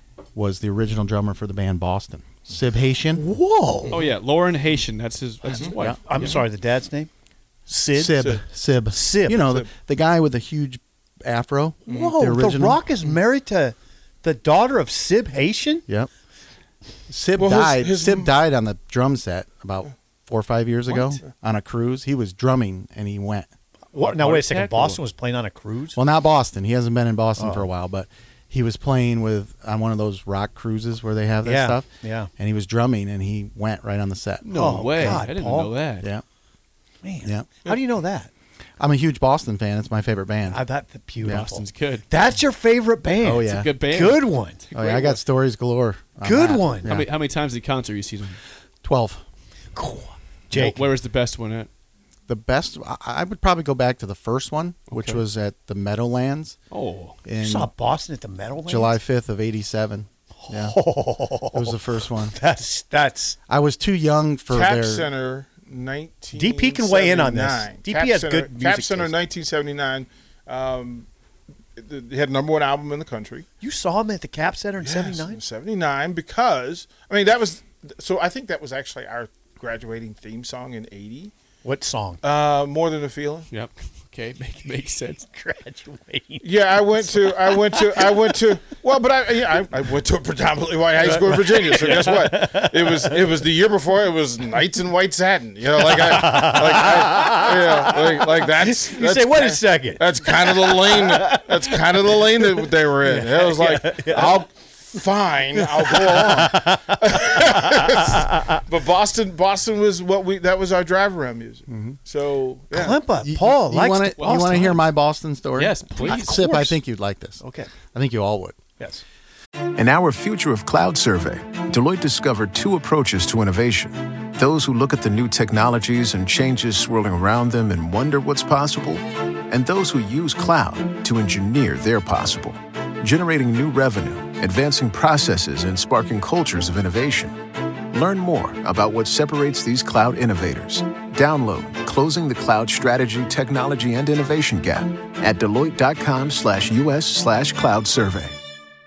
was the original drummer for the band Boston. Sib Haitian. Whoa. Oh yeah, Lauren Haitian. That's his. That's Mm-hmm. his wife. I'm sorry, the dad's name? Sid? Sib. Sib. Sib. You know, Sib. The, the guy with the huge afro. Whoa, The Rock is married to The daughter of Sib Haitian? Yep. Sib Well, his- died. his Sib m- died on the drum set about four or five years ago What? on a cruise. He was drumming and he went. What? Now Heart wait a second. attack or Boston was playing on a cruise. Well, not Boston. He hasn't been in Boston Oh. for a while, but he was playing with on one of those rock cruises where they have that Yeah, stuff. yeah. And he was drumming and he went right on the set. No Oh, way. God, I didn't Paul. know that. Yeah. Man, Yeah. how do you know that? I'm a huge Boston fan. It's my favorite band. I that beautiful. Boston's good. That's your favorite band. Oh, It's yeah. a good band. Good one. oh, yeah, I got stories galore. on Good that. one. How, many, how many times in concert you see them? 12. Cool. Jake. Where was the best one at? The best, I- I would probably go back to the first one, which Okay. was at the Meadowlands Oh, in you saw Boston at the Meadowlands? Oh, July 5th of 87. Yeah. It was the first one. That's that's I was too young for Tap their. Center 1979. DP can weigh in on this. DP Tap has Center, good Tap music Center taste. 1979. Um, th- they had number one album in the country. you saw him at the Cap Center in Yes, '79. in 79 because I mean that was so I think that was actually our graduating theme song in 80. What song? Uh, more than a feeling. yep. Okay, make, makes sense. Graduating. Yeah, I went to I went to I went to well, but I yeah, I, I went to a predominantly white high school in Virginia. So guess what? It was it was the year before it was knights in white satin. You know, like I like I, yeah, like, like that's You say, wait a second. That's kind of the lane. That's kind of the lane that they were in. It was like, I'll fine, I'll go along. but Boston, Boston was what we. That was our drive around music. Mm-hmm. So yeah. Klempa, You- Paul you likes wanna, to- you want to hear my Boston story? Yes, please. I- Of Sip, I course. think you'd like this. Okay. I think you all would. Yes. In our Future of Cloud survey, Deloitte discovered two approaches to innovation those who look at the new technologies and changes swirling around them and wonder what's possible, and those who use cloud to engineer their possible, generating new revenue, advancing processes, and sparking cultures of innovation. Learn more about what separates these cloud innovators. Download Closing the Cloud Strategy, Technology, and Innovation Gap at Deloitte.com slash US slash cloud survey.